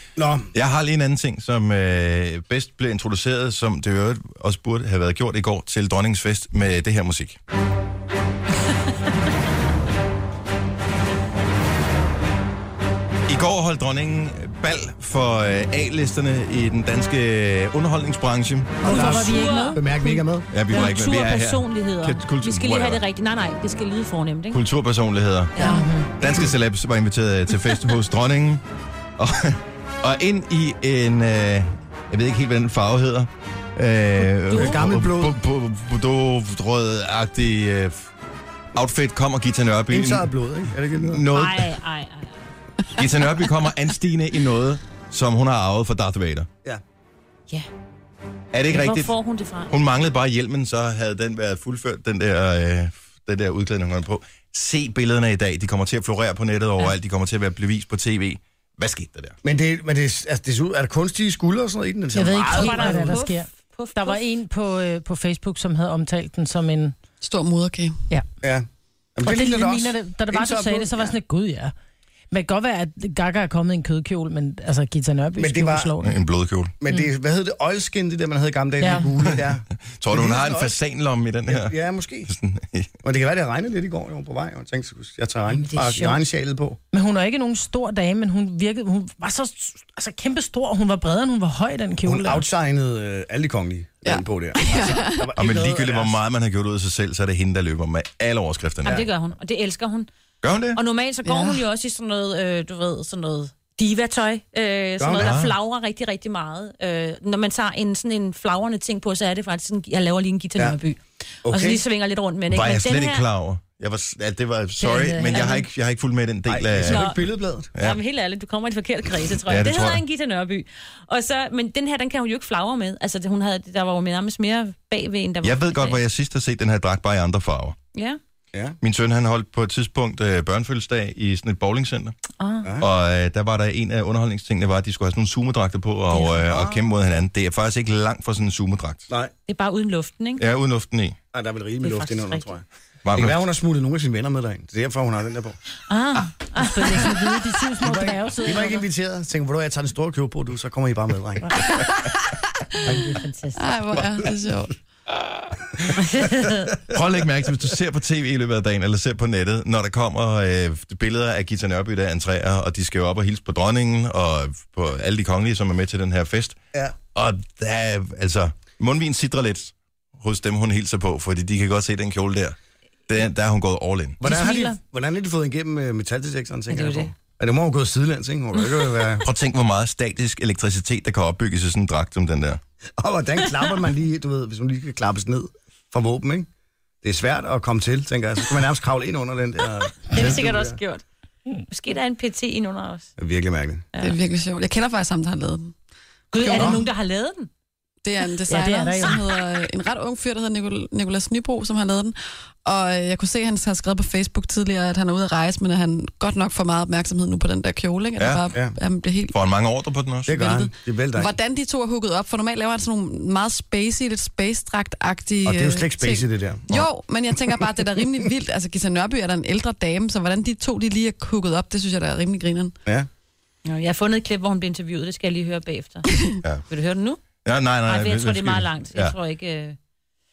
Nå, Jeg har lige en anden ting, som øh, bedst blev introduceret, som det i øvrigt også burde have været gjort i går til Dronningens Fest med det her musik. I går holdt dronningen bal for øh, A-listerne i den danske underholdningsbranche. Hvorfor var vi ikke med? bemærk, vi ikke er med. Ja, vi var ikke med. Vi er her. Kulturpersonligheder. Kat- kultur- vi skal lige have whatever. det rigtigt. Nej, nej, det skal lyde fornemt, ikke? Kulturpersonligheder. Ja. øh, Danske celebs var inviteret til fest hos dronningen. Og Og ind i en, øh, jeg ved ikke helt, hvad den farve hedder. Øh, Gammel blå. Bordeaux-rød-agtig øh, outfit kommer Gita Nørby. Indtaget blod, ikke? Er det ikke det? Noget, Ej, ej, ej. Gita Nørby kommer anstigende i noget, som hun har arvet fra Darth Vader. Ja. Ja. Er det ikke Hvor rigtigt? får hun det fra? Hun manglede bare hjelmen, så havde den været fuldført, den der, øh, den der udklædning, hun havde på. Se billederne i dag. De kommer til at florere på nettet overalt. De kommer til at være bevis på tv. Hvad skete der der? Men, det, men det, altså, det ser ud, er der kunstige skuldre og sådan noget i den? Den ser Jeg ved ikke meget helt, hvad der, er, der sker. Puff, Der var puff. en på, øh, på Facebook, som havde omtalt den som en... Stor moderkage. Ja. Jamen, Og det, det ligner også. det. Da det var, du Indtaget sagde blod, det, så var ja. jeg sådan lidt, gud ja. Men det kan godt være, at Gaga er kommet i en kødkjole, men altså Gita Nørby Men det skulle var- slå den. En blodkjole. Men det, er- hvad hed det? Oilskin, det der, man havde i gamle dage, ja. Mm. Ja. det gule der. Tror du, Det hun ligner har en den også. fasanlomme i den her? Ja, måske. Sådan, Og det kan være, det regnede lidt i går, jeg var på vej, og jeg tænkte, jeg tager regn, Jamen, det er bare sjovt. regnsjalet på. Men hun er ikke nogen stor dame, men hun virkede, hun var så altså, kæmpe stor, og hun var bredere, end hun var høj, den kjole. Hun der. outshinede øh, alle de kongelige Ja. ja. på der. Altså, der var Og men ikke noget ligegyldigt, af hvor deres- meget man har gjort ud af sig selv, så er det hende, der løber med alle overskrifterne. Jamen, det gør hun, og det elsker hun. Gør hun det? Og normalt så går ja. hun jo også i sådan noget, øh, du ved, sådan noget divatøj. Øh, sådan hun noget, det? der flagrer rigtig, rigtig meget. Øh, når man tager en, sådan en flagrende ting på, så er det faktisk sådan, jeg laver lige en guitar Ja. ja. Nørreby. Okay. Og så Okay. lige svinger lidt rundt med den. Var Men jeg den slet ikke her- klar over? Jeg var, s- ja, det var, sorry, Den, øh, men jeg har, anden- ikke, jeg har ikke fulgt med i den del Ej, af... så er det Nå. ikke billedbladet. Ja. Ja. Jamen helt ærligt, du kommer i de forkerte kredse, tror Ja, jeg. det det, det tror hedder jeg. en Gita Nørby. Og så, men den her, den kan hun jo ikke flagre med. Altså, det, hun havde, der var jo nærmest mere bagved en, der var... Jeg ved godt, hvor jeg sidst har set den her dragt, bare i andre farver. Ja. Ja. Min søn, han holdt på et tidspunkt øh, børnefødselsdag i sådan et bowlingcenter. Ah. Og øh, der var der en af underholdningstingene, var, at de skulle have sådan nogle sumodragter på og, øh, og kæmpe mod hinanden. Det er faktisk ikke langt fra sådan en sumodragt. Nej, Det er bare uden luften, ikke? Ja, uden luften i. nej, der er vel rigeligt Det med er luft faktisk indenunder, rigtigt. tror jeg. Det Varmt kan luft. være, hun har smuglet nogle af sine venner med derind. Det er derfor, hun har den der på. Ah. Og spille ikke sådan videre, de syv små dværge Vi var ikke sidder. inviteret. Jeg tænkte, hvor jeg tager den store købe på, du, så kommer I bare med, dreng. Det er fantastisk. Ej, hvor er det sjovt. Prøv at lægge mærke til, hvis du ser på tv i løbet af dagen, eller ser på nettet, når der kommer øh, billeder af Gita Nørby, der entrerer, og de skal jo op og hilse på dronningen, og på alle de kongelige, som er med til den her fest. Ja. Og der, er- altså, mundvin sidder lidt hos dem, hun hilser på, fordi de kan godt se den kjole der. Der, der er hun gået all in. Hvordan har, smiler. de, hvordan har de fået igennem øh, metaldetektoren, tænker Ja, jeg det er på? jo Ja, det må jo gå sidelands, ikke? Hun kan jo ikke øh, være... Prøv at tænk, hvor meget statisk elektricitet, der kan opbygges i sådan en dragt som den der. Og hvordan klapper man lige, du ved, hvis hun lige skal klappes ned fra våben, ikke? Det er svært at komme til, tænker jeg. Så skal man nærmest kravle ind under den der... Det har vi sikkert også gjort. Måske der er en PT ind under os. Det er virkelig mærkeligt. Ja. Det er virkelig sjovt. Jeg kender faktisk ham, der har lavet den. Gud, er der Nå. nogen, der har lavet den? Det er en designer, det ja, er der det jo. er som hedder øh, en ret ung fyr, der hedder Nicol- Nicolas Nybro, som har lavet den. Og øh, jeg kunne se, at han har skrevet på Facebook tidligere, at han er ude at rejse, men at han godt nok får meget opmærksomhed nu på den der kjole. Ikke? At Ja, ja, bare, ja. ja. Han bliver helt... Får han mange ordre på den også? Det gør han. Væltet. Det vælter ikke. Hvordan de to er hooket op, for normalt laver han sådan nogle meget spacey, lidt spacedragt-agtige Og det er jo øh, slet ikke spacey, det ting. der. Jo, men jeg tænker bare, at det er da rimelig vildt. Altså, Gita Nørby er da en ældre dame, så hvordan de to de lige er hooket op, det synes jeg, der er rimelig grineren. Ja. Nå, jeg har fundet et klip, hvor hun blev interviewet. Det skal jeg lige høre bagefter. Ja. Vil du høre den nu? Ja, nej, nej. Nej, for jeg vi- tror, det er meget vi- langt. Jeg Ja. tror ikke... øh,